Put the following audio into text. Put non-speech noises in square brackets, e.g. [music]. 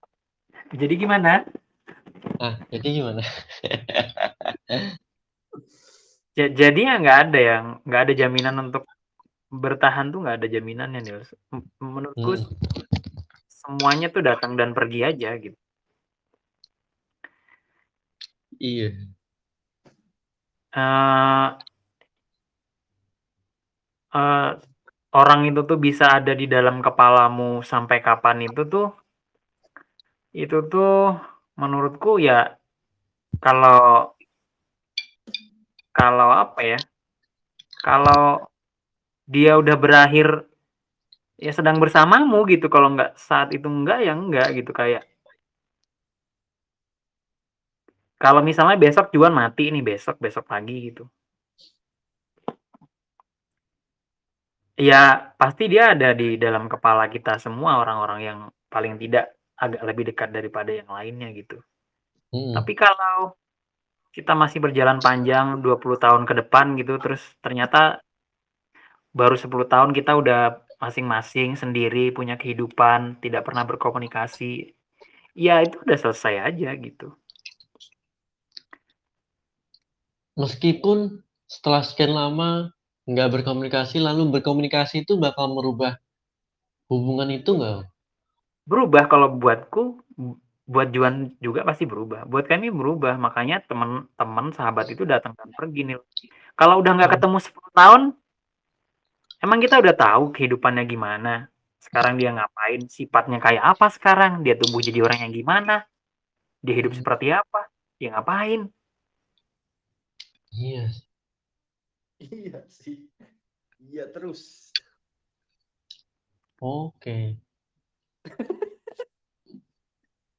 Jadi gimana? Ah, jadi gimana? [laughs] Ja- jadi ya nggak ada yang nggak ada jaminan untuk bertahan tuh nggak ada jaminannya nih. Menurutku Hmm. semuanya tuh datang dan pergi aja gitu. Iya. Eee eee, orang itu tuh bisa ada di dalam kepalamu sampai kapan itu tuh itu tuh menurutku ya kalau kalau apa ya, kalau dia udah berakhir ya sedang bersamamu gitu, kalau nggak saat itu enggak, ya enggak gitu, kayak kalau misalnya besok Juan mati nih, besok besok pagi gitu. Ya pasti dia ada di dalam kepala kita semua orang-orang yang paling tidak agak lebih dekat daripada yang lainnya gitu. Mhm. Tapi kalau kita masih berjalan panjang 20 tahun ke depan gitu, terus ternyata baru 10 tahun kita udah masing-masing sendiri, punya kehidupan, tidak pernah berkomunikasi, ya itu udah selesai aja gitu. Meskipun setelah sekian lama nggak berkomunikasi, lalu berkomunikasi itu bakal merubah hubungan itu nggak? Berubah kalau buatku, buat Juan juga pasti berubah, buat kami berubah, makanya temen-temen, sahabat itu datang dan pergi, Nil. Kalau udah nggak ketemu 10 tahun emang kita udah tahu kehidupannya gimana, sekarang dia ngapain, sifatnya kayak apa sekarang, dia tumbuh jadi orang yang gimana, dia hidup seperti apa, dia ngapain. Iya. Iya sih. Iya terus. Oke. [laughs]